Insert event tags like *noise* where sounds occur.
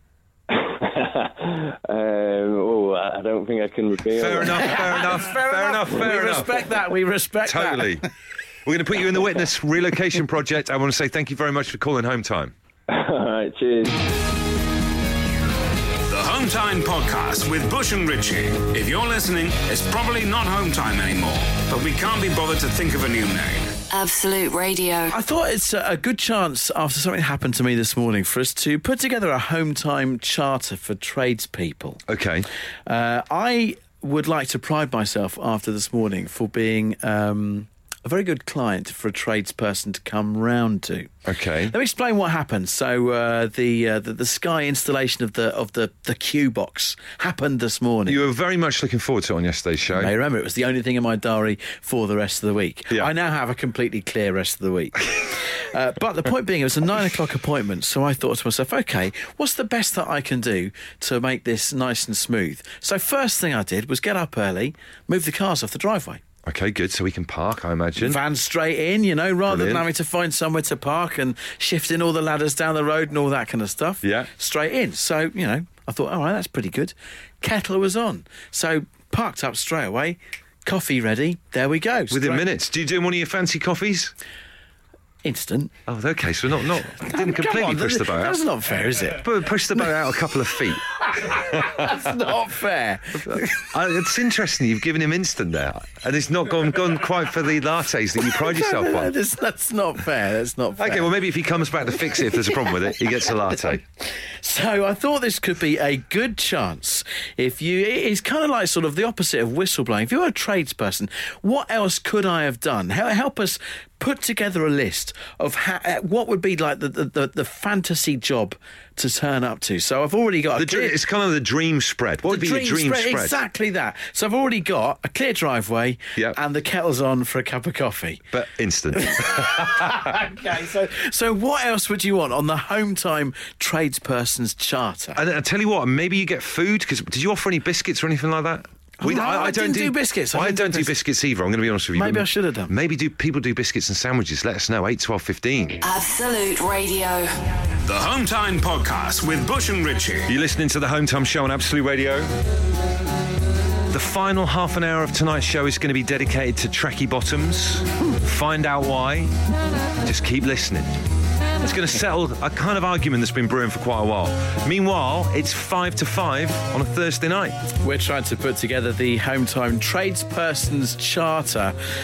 um, oh, I I don't think I can reveal. *laughs* Fair that. enough. Fair enough. fair, enough. we Fair enough. respect that. We respect that. Totally. We're going to put you in the witness relocation project. I want to say thank you very much for calling home time. *laughs* All right, cheers. The Hometown Podcast with Bush and Ritchie. If you're listening, it's probably not Hometown anymore, but we can't be bothered to think of a new name. Absolute Radio. I thought it's a a good chance after something happened to me this morning for us to put together a home time charter for tradespeople. Okay. Uh, I would like to pride myself after this morning for being um, a very good client for a tradesperson to come round to. Okay. Let me explain what happened. So uh, the, uh, the the Sky installation of the of the the Q box happened this morning. You were very much looking forward to it on yesterday's show. I remember it was the only thing in my diary for the rest of the week. Yeah. I now have a completely clear rest of the week. Uh, but the point being, it was a nine o'clock appointment, so I thought to myself, okay, what's the best that I can do to make this nice and smooth? So, first thing I did was get up early, move the cars off the driveway. Okay, good. So we can park, I imagine. Van straight in, you know, rather Brilliant. than having to find somewhere to park and shifting all the ladders down the road and all that kind of stuff. Yeah. Straight in. So, you know, I thought, all right, that's pretty good. Kettle was on. So, parked up straight away, coffee ready. There we go. Within Straight- minutes. Do you do one of your fancy coffees? Instant. Oh, okay. So *laughs* not not didn't completely Come on, push the that- boat out. That's not fair, is it? But push the boat out a couple *laughs* of feet. That's not *laughs* fair. Uh, it's interesting. You've given him instant there, and it's not gone gone quite for the lattes that *laughs* you pride yourself on. That's, that's not fair. That's not fair. Okay, well maybe if he comes back to fix it, if there's a problem with it, he gets *laughs* a latte. So I thought this could be a good chance. If you, it- it's kind of like sort of the opposite of whistleblowing. If you're a tradesperson, what else could I have done? Hel- Help us put together a list of ha- uh, what would be like the, the, the, the fantasy job to turn up to. So I've already got The a dr- clear, it's kind of the dream spread. What would be your dream spread? exactly that. So I've already got a clear driveway Yep. and the kettle's on for a cup of *laughs* coffee. But instant. *laughs* Okay, so so what else would you want on the home time tradesperson's charter? and I tell you what, maybe you get food because did you offer any biscuits or anything like that? no, I didn't do biscuits. I I didn't don't do do biscuits either. I'm going to be honest with you. Maybe I should have done. Maybe do people do biscuits and sandwiches? Let us know. 8, 12, 15. Absolute Radio. The Hometown Podcast with Bush and Ritchie. You're listening to the Home Time Show on Absolute Radio. The final half an hour of tonight's show is going to be dedicated to Trekkie Bottoms. Find out why. Just keep listening. It's going to settle a kind of argument that's been brewing for quite a while. Meanwhile, it's five to five on a Thursday night. We're trying to put together the home time tradesperson's charter.